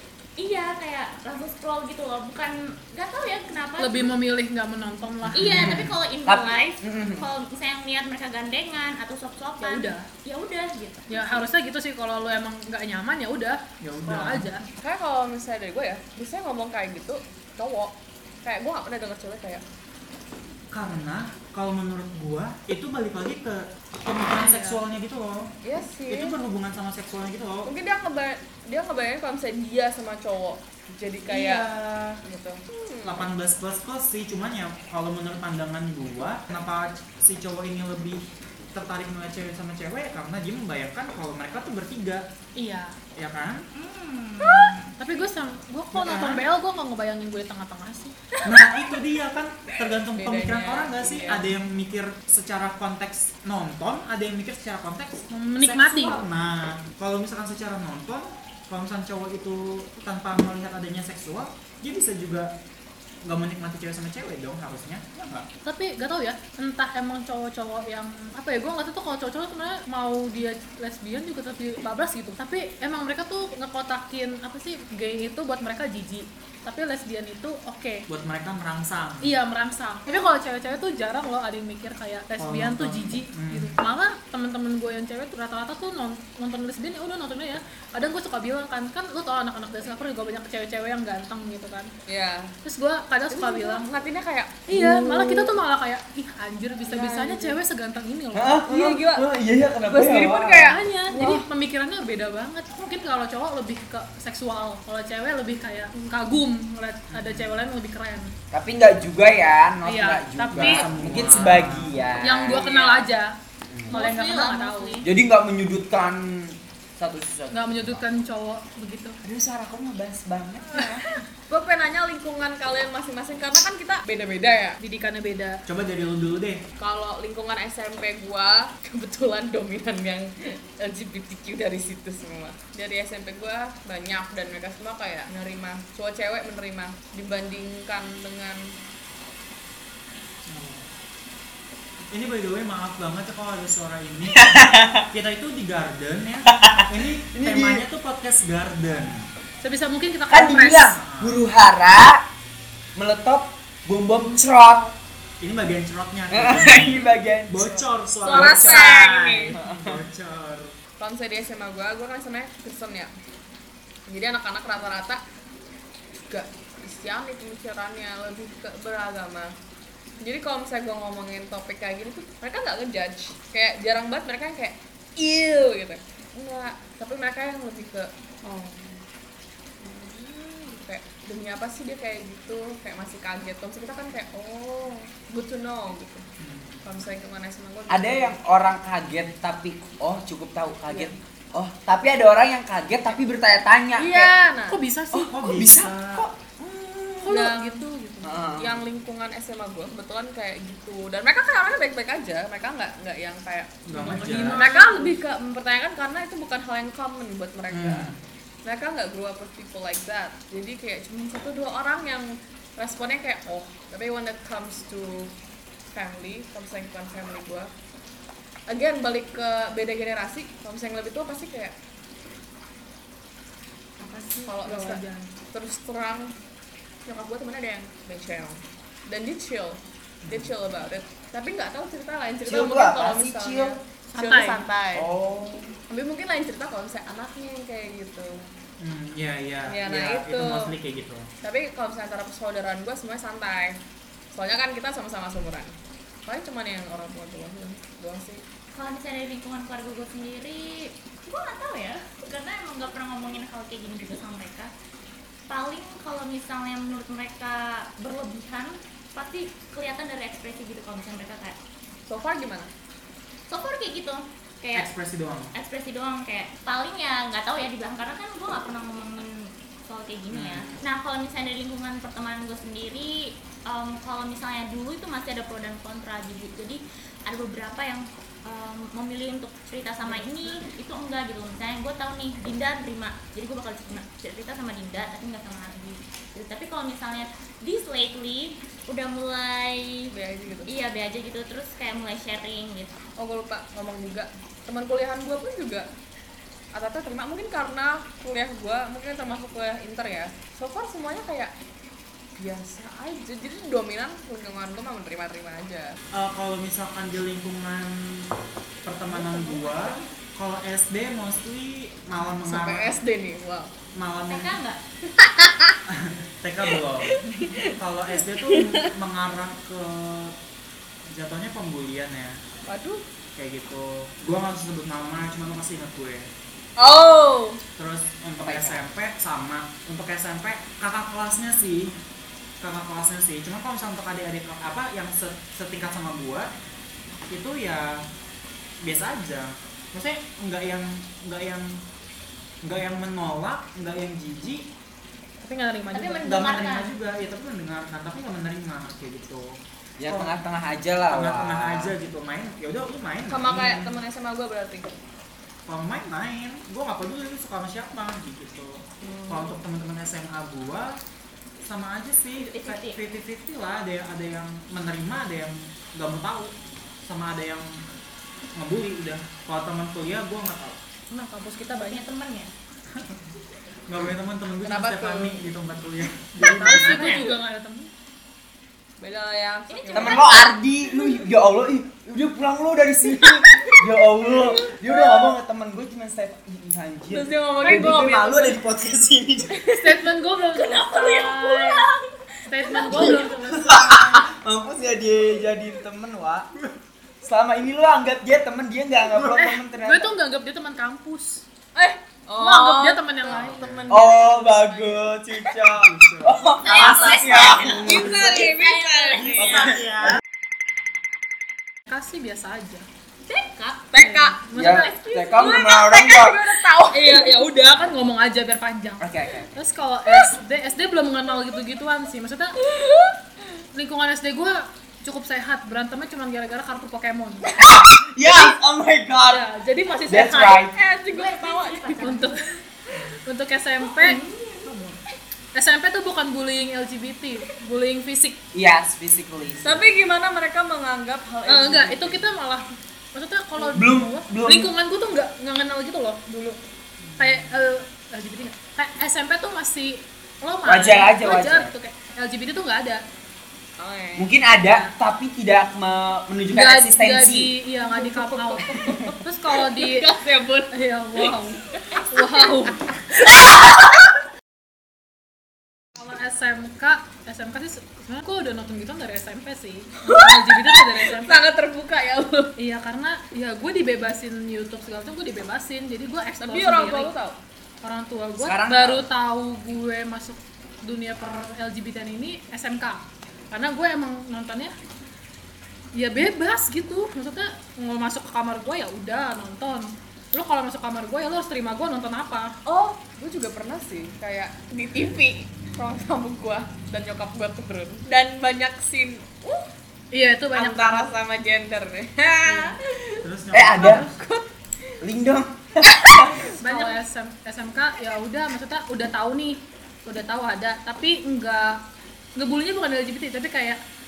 iya kayak langsung scroll gitu loh. Bukan nggak tahu ya kenapa. lebih memilih nggak menonton lah Iya, tapi kalau in real Tapi- life, Mm. kalau misalnya ngeliat mereka gandengan atau Ya sop-sopan, udah. ya udah gitu. ya harusnya gitu sih kalau lu emang nggak nyaman ya udah Ya scroll udah. aja Karena kalau misalnya dari gue ya, biasanya ngomong kayak gitu cowok. Kayak gue gak pernah denger cewek kayak karena kalau menurut gua itu balik lagi ke pemikiran seksualnya gitu loh Iya sih. itu berhubungan sama seksualnya gitu loh Mungkin dia ngeba dia ngebayangin kalau misalnya dia sama cowok jadi kayak gitu. 18 Iya. plus plus sih cuman ya kalau menurut pandangan gua kenapa si cowok ini lebih tertarik ngeliat cewek sama cewek karena dia membayangkan kalau mereka tuh bertiga iya ya kan tapi gue sem gue kalau Ya. nonton BL gue nggak ngebayangin gue di tengah-tengah sih nah itu dia kan tergantung Bedanya, pemikiran orang gak sih iya. ada yang mikir secara konteks nonton ada yang mikir secara konteks menikmati seksual. Nah, kalau misalkan secara nonton, kalau misalkan cowok itu tanpa melihat adanya seksual, dia bisa juga nggak menikmati cewek sama cewek dong harusnya. Ya nggak? tapi gak tau ya entah emang cowok-cowok yang apa ya gue nggak tahu tuh kalau cowok-cowok sebenarnya mau dia lesbian juga tapi bablas gitu tapi emang mereka tuh ngekotakin apa sih gay itu buat mereka jijik tapi lesbian itu oke Buat mereka merangsang. Iya merangsang. Tapi kalau cewek-cewek tuh jarang loh ada yang mikir kayak lesbian Oh, tuh nonton. jijik Hmm. gitu. Malah temen-temen gue yang cewek cewek tuh rata-rata tuh non- nonton lesbian ya udah nonton aja ya kadang gue suka bilang kan kan lu tau anak-anak dari Singapura juga banyak cewek-cewek yang ganteng gitu kan Iya. terus gue kadang suka bilang Ngeliatinnya kayak iya malah kita tuh malah kayak ih anjir bisa-bisanya cewek seganteng ini loh Iya, gila. Oh, Wah, iya iya kenapa gue ya? sendiri pun Wah. kayak Makanya, jadi pemikirannya beda banget. Mungkin kalau cowok lebih ke seksual, kalau cewek lebih kayak kagum ngeliat ada cewek lain yang lebih keren. Tapi enggak juga ya, not Iya, enggak juga. tapi- mungkin sebagian. Yang gua kenal aja, kalau yang nggak Mostly kenal lah, nggak tahu. mostly. Jadi nggak menyudutkan satu satu. Nggak menyudutkan cowok begitu. Aduh, suara kamu ngebas banget. gue pengen nanya lingkungan kalian masing-masing karena kan kita beda-beda ya. Didikannya beda. Coba dari lu dulu deh. Kalau lingkungan SMP gua kebetulan dominan yang LGBTQ dari situ semua. Dari SMP gua banyak dan mereka semua kayak menerima cowok cewek menerima dibandingkan dengan Ini by the way maaf banget ya kalau ada suara ini. Kita itu di garden ya. Ini, Ini di- temanya tuh podcast garden. Sebisa mungkin kita Kan kompres. dibilang huru hara meletop bom bom cerot. Ini bagian cerotnya. Ini bagian Bocor suara suara. bocor. seng nih. Bocor. Kalau misalnya di SMA gua, gua kan SMA Kristen ya. Jadi anak-anak rata-rata juga Kristiani pemikirannya lebih ke beragama. Jadi kalau misalnya gua ngomongin topik kayak gini tuh mereka nggak ngejudge. Kayak jarang banget mereka yang kayak iu gitu. Enggak, tapi mereka yang lebih ke oh hmm, kayak demi apa sih dia kayak gitu kayak masih kaget terus kita kan kayak oh good to know gitu kalau misalnya kemana SMA gue ada yang orang kaget tapi oh cukup tahu kaget oh tapi ada orang yang kaget tapi bertanya-tanya kayak, iya nah Kok bisa sih? oh Kok kok bisa? bisa kok Kok lu Nah. Ah. gitu? gitu. Heeh. yang lingkungan SMA gue kebetulan kayak gitu dan mereka kan orangnya baik-baik aja mereka nggak nggak yang kayak Enggak aja. Iya. mereka lebih ke mempertanyakan karena itu bukan hal yang common buat mereka Hmm. mereka nggak grow up with people like that jadi kayak cuma satu dua orang yang responnya kayak oh tapi when it comes to family kalau misalnya bukan family gue again balik ke beda generasi kalau misalnya yang lebih tua pasti kayak apa sih kalau Nggak misalnya- wajar. terus terang nyokap gue temennya ada yang becel dan dia chill dia chill about it tapi nggak tahu cerita lain cerita Chill mungkin tuh apa kalau sih, misalnya chill? chill Santai. tuh santai oh tapi mungkin lain cerita kalau misalnya anaknya yang kayak gitu Hmm, iya iya. Ya, nah itu. mostly kayak gitu. tapi kalau misalnya antara persaudaraan gue semuanya santai soalnya kan kita sama-sama seumuran paling cuman yang orang tua tua doang sih kalau misalnya dari lingkungan keluarga gue sendiri gue nggak tahu ya karena emang nggak pernah ngomongin hal kayak gini juga sama mereka paling kalau misalnya menurut mereka berlebihan pasti kelihatan dari ekspresi gitu kalau misalnya mereka kayak so far gimana so far kayak gitu kayak Ekspresi doang. ekspresi doang kayak paling ya nggak tahu ya di belakang karena kan gue nggak pernah ngomongin soal kayak gini ya Hmm. nah kalau misalnya dari lingkungan pertemanan gue sendiri em, kalau misalnya dulu itu masih ada pro dan kontra gitu jadi ada beberapa yang em, memilih untuk cerita sama ini itu enggak gitu misalnya gue tahu nih Dinda terima jadi gue bakal cerita, cerita sama Dinda tapi nggak sama Ardi Gitu. tapi kalau misalnya this lately udah mulai Be aja gitu iya be aja gitu terus kayak mulai sharing gitu oh gue lupa ngomong juga teman kuliahan gue pun juga Atata terima mungkin karena kuliah gue mungkin termasuk kuliah inter ya so far semuanya kayak biasa aja jadi dominan lingkungan gue mah menerima terima aja Eh, kalau misalkan di lingkungan pertemanan gua, kalau SD mostly malah sampai mengarah SD nih wow malah meng- mereka enggak TK belum. Kalau SD tuh mengarah ke jatuhnya pembulian ya, waduh kayak gitu. Gua nggak usah sebut nama, cuma lo pasti ingat gue. oh Terus untuk Kebaikan. SMP sama, untuk SMP kakak kelasnya sih, kakak kelasnya sih. Cuma kalau misalnya untuk adik-adik ke- apa yang se- setingkat sama gua itu ya biasa aja. Maksudnya nggak yang nggak yang nggak yang menolak, nggak yang jijik, Tapi nggak nerima Tapi juga. men- nggak menerima Mendengarkan. juga ya tapi mendengarkan tapi nggak menerima kayak gitu ya Oh. tengah-tengah aja lah tengah-tengah Wak. aja gitu main ya udah lu main sama main. kayak teman SMA gue berarti kalau main main gua nggak peduli lu suka sama siapa gitu kalau untuk teman-teman SMA gua sama aja sih Fifty-fifty. fifty fifty lah ada yang ada yang menerima ada yang nggak mau tahu sama ada yang ngebully udah kalau teman kuliah gua nggak tahu Nah, kampus kita punya banyak. temen ya nggak punya teman-teman gue cuma Kenapa tuh? Stefani di tempat kuliah Tahu sih, gue juga nggak ada temen. beda lah ya Ini Oke. cuma- temen lo Ardi lu ya Allah ih udah pulang lo dari sini ya Allah dia udah ngomong ke temen gue cuma step "Ih, anjir Terus dia ngomongin gue gue bikin bilang, malu ada di podcast ini Statement gue belum selesai. Statement gue belum selesai. mampus ya dia jadi temen wa selama ini lu anggap dia temen dia nggak anggap lu Eh, temen gue tuh ternyata nggak anggap dia teman kampus. Eh, Gue anggap dia teman yang lain. temen. oh bagus cuca oh, Alasan ya. Bisa nih, bisa nih. Kasih biasa aja. Iya. TK. TK. ya TK Gue sama emang orang TK tua juga udah tahu. Iya, ya udah kan ngomong aja biar panjang. oke oke Terus kalau SD, SD belum mengenal gitu-gituan sih. Maksudnya lingkungan SD gue cukup sehat. Berantemnya cuma gara-gara kartu Pokemon. yes oh my god Ya, jadi masih sehat. That's right. Eh, sih gue ketawa. Untuk untuk SMP SMP tuh bukan bullying LGBT, bullying fisik. yes physically Tapi gimana mereka menganggap hal Eh, itu? enggak, itu kita malah maksudnya kalau di Belum- bawah, belum. lingkungan gue tuh enggak enggak kenal gitu loh dulu. Kayak eh, LGBT enggak. Kayak SMP tuh masih lo main, Wajar aja, wajar. gitu kayak LGBT tuh enggak ada. mungkin ada tapi tidak me- menunjukkan Nggak- nggak di eksistensi iya enggak di cup out. Terus kalau di Gas ya bun. Iya, wow. Wow. Kalau SMK, SMK sih se- sebenarnya gue udah nonton gitu dari SMP sih. Nonton LGBT tuh dari SMP. Sangat terbuka ya lu. Iya, karena ya gue dibebasin YouTube segala macam gue dibebasin. Jadi gue explore Tapi orang tua sendiri. lu tahu. Orang tua gue Sekarang baru tahu gue masuk dunia per LGBT ini SMK. Karena gue emang nontonnya ya bebas gitu maksudnya mau masuk ke kamar gue ya udah nonton lo kalau masuk kamar gue ya lo harus terima gue nonton apa Oh, gue juga pernah sih kayak di TV ruang tamu gue dan nyokap gue turun dan banyak scene uh, Iya itu banyak Iya. antara sama gender nih. Terus eh nyokap ada link dong banyak Kalau SM, SMK ya udah maksudnya udah tahu nih udah tahu ada tapi enggak ngebulinya bukan LGBT tapi kayak